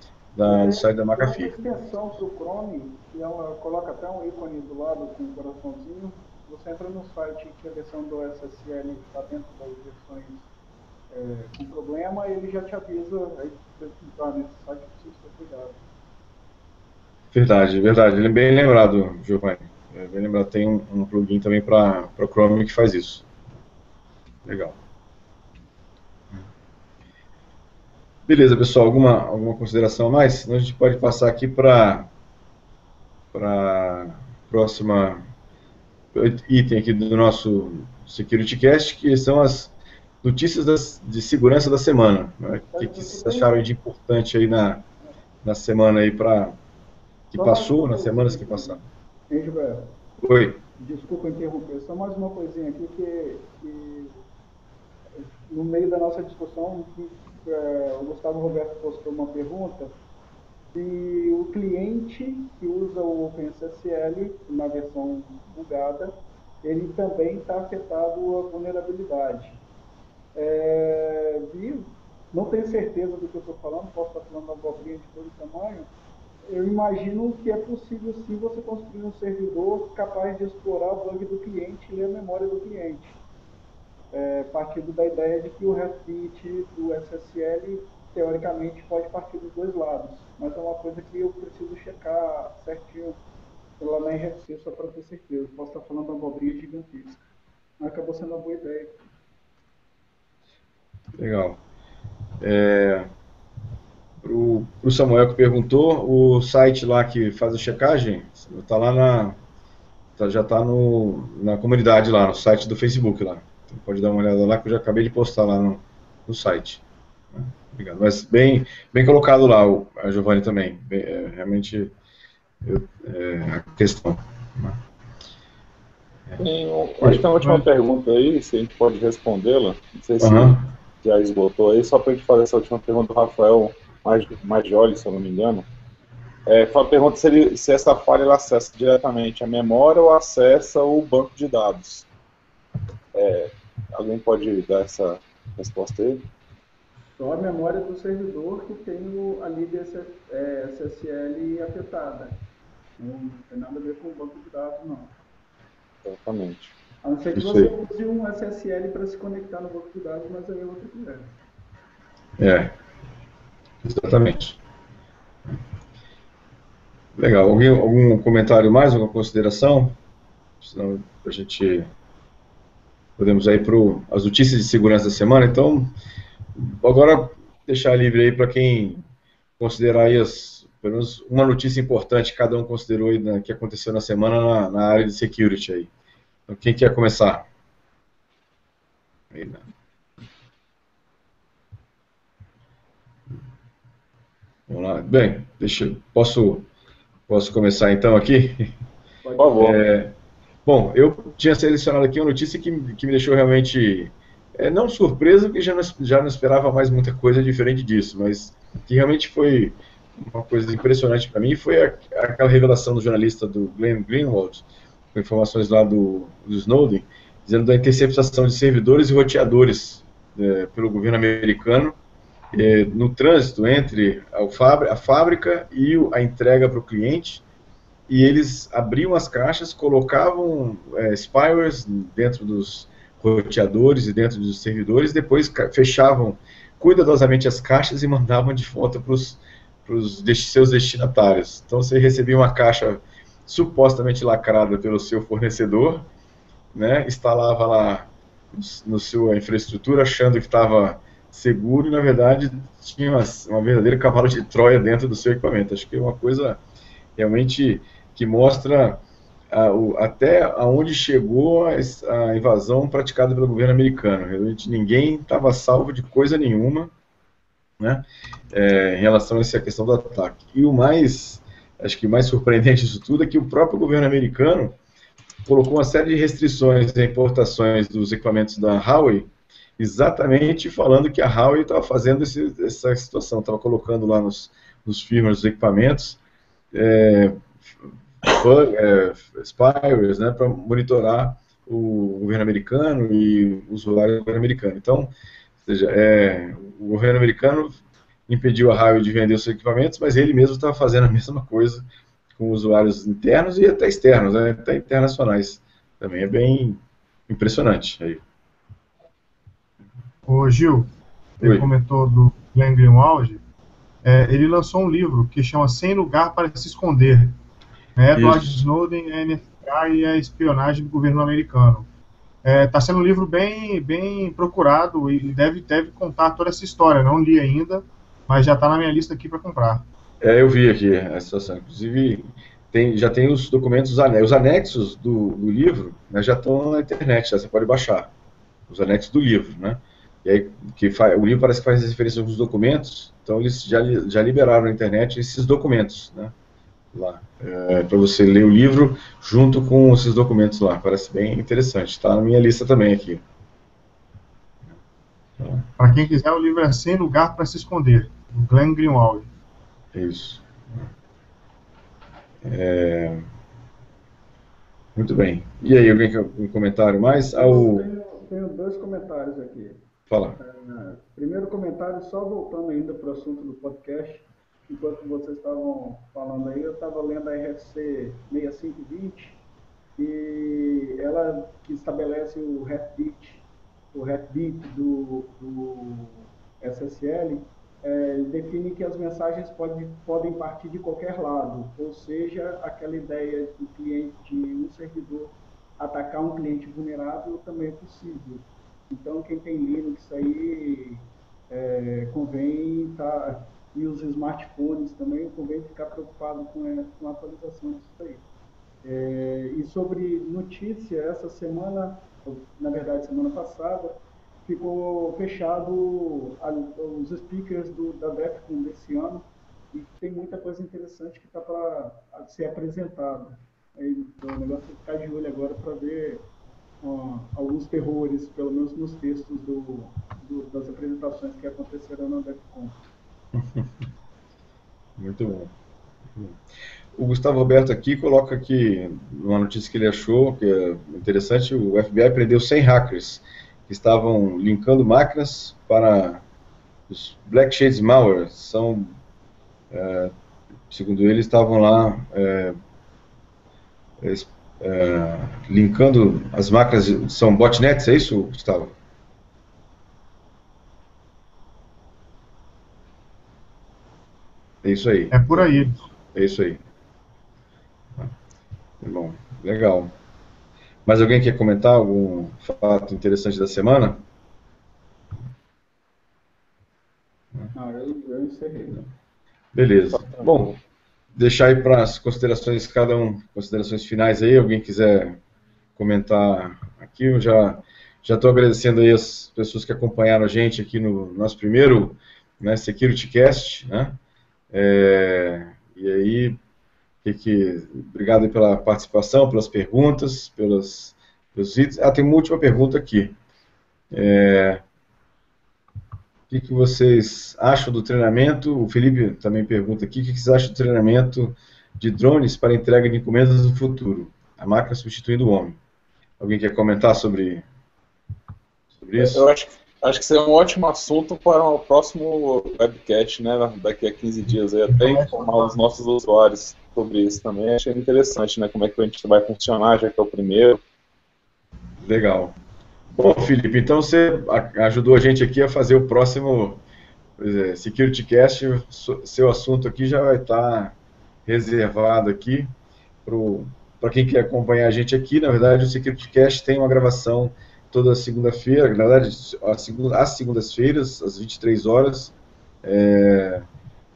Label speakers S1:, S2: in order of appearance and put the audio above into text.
S1: da, do site da McAfee.
S2: Tem uma extensão para o Chrome, que ela coloca até um ícone do lado com um coraçãozinho. Você entra no site que a versão do SSL está dentro das versões é, com problema, ele já te avisa, aí você entrar nesse site precisa ter cuidado.
S1: Verdade, verdade. Ele é bem lembrado, Giovanni. É bem lembrado. Tem um, um plugin também para o Chrome que faz isso. Legal. Beleza, pessoal. Alguma, alguma consideração a mais? Senão a gente pode passar aqui para a próxima item aqui do nosso SecurityCast, que são as notícias das, de segurança da semana. Né? O que, que vocês acharam de importante aí na, na semana aí para que passou, nas semanas que passaram?
S2: Hein, Gilberto?
S1: Oi.
S2: Desculpa interromper, só mais uma coisinha aqui que, que no meio da nossa discussão é, o Gustavo Roberto postou uma pergunta se o cliente que usa o OpenSSL na versão bugada, ele também está afetado a vulnerabilidade. É, não tenho certeza do que eu estou falando, posso estar falando uma abobrinha de todo tamanho, eu imagino que é possível sim você construir um servidor capaz de explorar o bug do cliente e ler a memória do cliente. É, partindo da ideia de que o refit do SSL teoricamente pode partir dos dois lados, mas é uma coisa que eu preciso checar certinho lá na RFC só para ter certeza. Posso estar falando uma abobrinha gigantesca. Mas acabou sendo uma boa ideia.
S1: Legal. É, o Samuel que perguntou, o site lá que faz a checagem está lá na. Tá, já está na comunidade lá, no site do Facebook lá. Então pode dar uma olhada lá que eu já acabei de postar lá no, no site. Obrigado. Mas bem, bem colocado lá, o, a Giovanni também. Bem, é, realmente eu, é, a questão.
S3: Tem, acho que tem uma última pergunta aí, se a gente pode respondê-la. Não sei se uhum. já esgotou aí, só para a gente fazer essa última pergunta do Rafael Majoli, se eu não me engano. É, a pergunta se, se essa falha ela acessa diretamente a memória ou acessa o banco de dados. É, alguém pode dar essa resposta aí?
S2: Só a memória do servidor que tem o, a LIB SSL afetada. Não tem nada a ver com o banco de dados, não.
S3: Exatamente.
S2: A não ser que você use um SSL para se conectar no banco de dados, mas aí é outra conversa.
S1: É, exatamente. Legal. Alguém, algum comentário mais, alguma consideração? Senão a gente podemos ir para as notícias de segurança da semana. Então, agora deixar livre aí para quem considerar aí as, pelo menos uma notícia importante que cada um considerou aí que aconteceu na semana na, na área de security aí. Então, quem quer começar? Aí, né? Vamos lá. Bem, deixa, posso, posso começar então aqui?
S3: Por favor.
S1: É, bom, eu tinha selecionado aqui uma notícia que, que me deixou realmente, é, não surpreso, porque já não, já não esperava mais muita coisa diferente disso, mas que realmente foi uma coisa impressionante para mim, foi a, aquela revelação do jornalista do Glenn Greenwald, com informações lá do, do Snowden, dizendo da interceptação de servidores e roteadores é, pelo governo americano é, no trânsito entre a fábrica e a entrega para o cliente, e eles abriam as caixas, colocavam é, spywares dentro dos roteadores e dentro dos servidores, depois fechavam cuidadosamente as caixas e mandavam de volta para os seus destinatários. Então você recebia uma caixa supostamente lacrada pelo seu fornecedor, né, instalava lá no sua infraestrutura achando que estava seguro e na verdade tinha uma, uma verdadeira cavalo de Troia dentro do seu equipamento. Acho que é uma coisa realmente que mostra a, o, até aonde chegou a, a, invasão praticada pelo governo americano. Realmente ninguém estava salvo de coisa nenhuma né, é, em relação a essa questão do ataque. E o mais, acho que mais surpreendente disso tudo é que o próprio governo americano colocou uma série de restrições em importações dos equipamentos da Huawei, exatamente falando que a Huawei estava fazendo esse, essa situação, estava colocando lá nos, nos firmwares dos equipamentos é, é, né, para monitorar o governo americano e o usuário do governo americano. Então, ou seja, é, o governo americano impediu a Huawei de vender os seus equipamentos, mas ele mesmo estava fazendo a mesma coisa com usuários internos e até externos, né, até internacionais. Também é bem impressionante. Aí.
S4: Ô Gil, ele Oi. comentou do Glenn Greenwald, é, ele lançou um livro que chama Sem Lugar para Se Esconder. Né, Edward. Snowden, a NFA e a espionagem do governo americano. Está é, tá sendo um livro bem, bem procurado e deve, deve contar toda essa história. Não li ainda, mas já está na minha lista aqui para comprar.
S1: É, eu vi aqui a situação. Inclusive, tem, já tem os documentos, os anexos do, do livro né, já estão na internet, já você pode baixar. Os anexos do livro, né? E aí, que faz, o livro parece que faz referência a alguns documentos, então eles já, já liberaram na internet esses documentos, né? Lá, é, para você ler o livro junto com esses documentos lá. Parece bem interessante. Está na minha lista também aqui.
S4: Para quem quiser, o livro é Sem Lugar para Se Esconder, do Glenn Greenwald.
S1: Isso. É... Muito bem. E aí, alguém quer um comentário mais?
S2: Ah, o... tenho, tenho, dois comentários aqui.
S1: Fala.
S2: É, primeiro comentário, só voltando ainda para o assunto do podcast. Enquanto vocês estavam falando aí, eu estava lendo a RFC 6520 e ela que estabelece o heartbeat, o heartbeat do, do SSL, é, define que as mensagens pode, podem partir de qualquer lado, ou seja, aquela ideia do cliente, de um servidor atacar um cliente vulnerável também é possível. Então, quem tem Linux aí é, convém tá, e os smartphones também, convém ficar preocupado com, a, com a atualização disso aí. É, e sobre notícia, essa semana, na verdade semana passada, ficou fechado a, os speakers do, da DEFCON desse ano e tem muita coisa interessante que está para ser apresentada. Então, o negócio é ficar de olho agora para ver uh, alguns terrores, pelo menos nos textos do, do, das apresentações que acontecerão na DEFCON.
S1: Muito bom. O Gustavo Roberto aqui coloca aqui uma notícia que ele achou que é interessante, o FBI prendeu 100 hackers que estavam linkando máquinas para os Black Shades Malware. São, é, segundo eles, estavam lá é, é, linkando as máquinas, são botnets, é isso, Gustavo? É isso aí.
S4: É por aí.
S1: É isso aí. Bom, legal. Mais alguém quer comentar algum fato interessante da semana?
S2: Não, eu, eu encerrei. Né?
S1: Beleza. Bom, deixar aí para as considerações, cada um, considerações finais aí, alguém quiser comentar aqui, eu já já estou agradecendo aí as pessoas que acompanharam a gente aqui no nosso primeiro né, SecurityCast, né? É, e aí que, que, obrigado pela participação, pelas perguntas, pelas, pelos vídeos. Ah, tem uma última pergunta aqui. É, o que, que, vocês acham do treinamento? O Felipe também pergunta aqui, o que, que vocês acham do treinamento de drones para entrega de encomendas no futuro? A máquina substituindo o homem. Alguém quer comentar sobre,
S3: sobre isso? Eu acho que Acho que seria um ótimo assunto para o próximo webcast, né? Daqui a 15 dias aí, até informar os nossos usuários sobre isso também. Achei interessante, né? Como é que a gente vai funcionar, já que é o primeiro.
S1: Legal. Bom, Felipe, então você ajudou a gente aqui a fazer o próximo é, SecurityCast. Seu assunto aqui já vai estar reservado aqui para quem quer acompanhar a gente aqui. Na verdade, o SecurityCast tem uma gravação toda segunda-feira, na verdade, às segundas-feiras, às 23 horas. É,